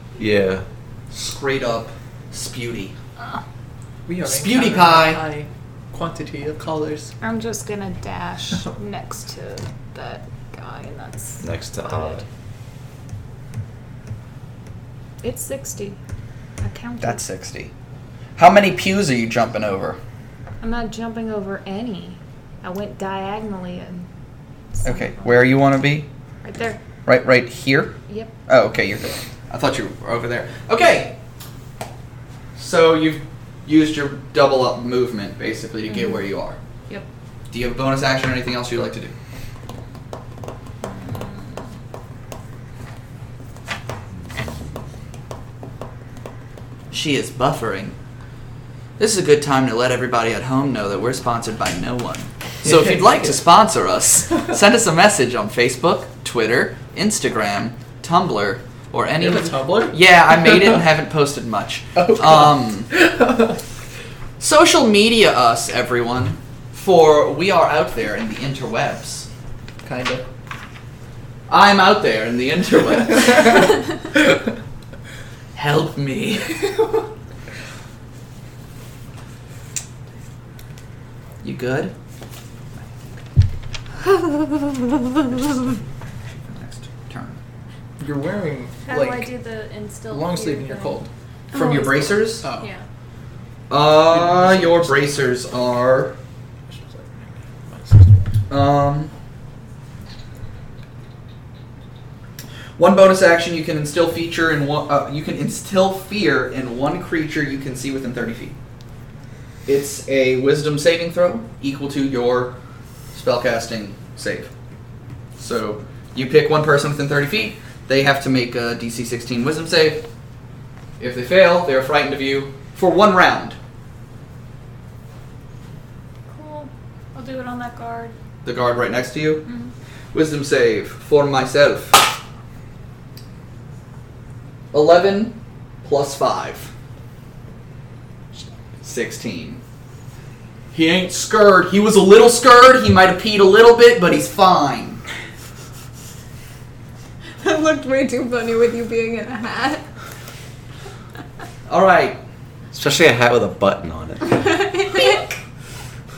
Yeah. Straight up sputy. We are Sputy encountering pie. a High quantity of colors. I'm just gonna dash next to that guy, and that's Next to about odd. it. It's sixty. I counted. 60. How many pews are you jumping over? I'm not jumping over any. I went diagonally and. Okay, where you want to be? Right there. Right right here? Yep. Oh, okay, you're good. I thought you were over there. Okay. So you've used your double up movement basically to get where you are. Yep. Do you have a bonus action or anything else you'd like to do? She is buffering. This is a good time to let everybody at home know that we're sponsored by no one. So if you'd like to sponsor us, send us a message on Facebook, Twitter, Instagram, Tumblr, or any You of have a tumbler? yeah, I made it and haven't posted much. um, social media us, everyone, for we are out there in the interwebs. Kinda. I'm out there in the interwebs. Help me. you good? Next turn. You're wearing How do I like do the instill? long sleeve and fear you're thing? cold. From your bracers? Oh. Yeah. Uh, your bracers are. Um, one bonus action you can instill feature in one. Uh, you can instill fear in one creature you can see within thirty feet. It's a Wisdom saving throw equal to your spellcasting save. So you pick one person within thirty feet. They have to make a DC sixteen Wisdom save. If they fail, they are frightened of you for one round. Cool. I'll do it on that guard. The guard right next to you. Mhm. Wisdom save for myself. 11 plus 5. 16. He ain't scurred. He was a little scurred. He might have peed a little bit, but he's fine. That looked way too funny with you being in a hat. All right. Especially a hat with a button on it.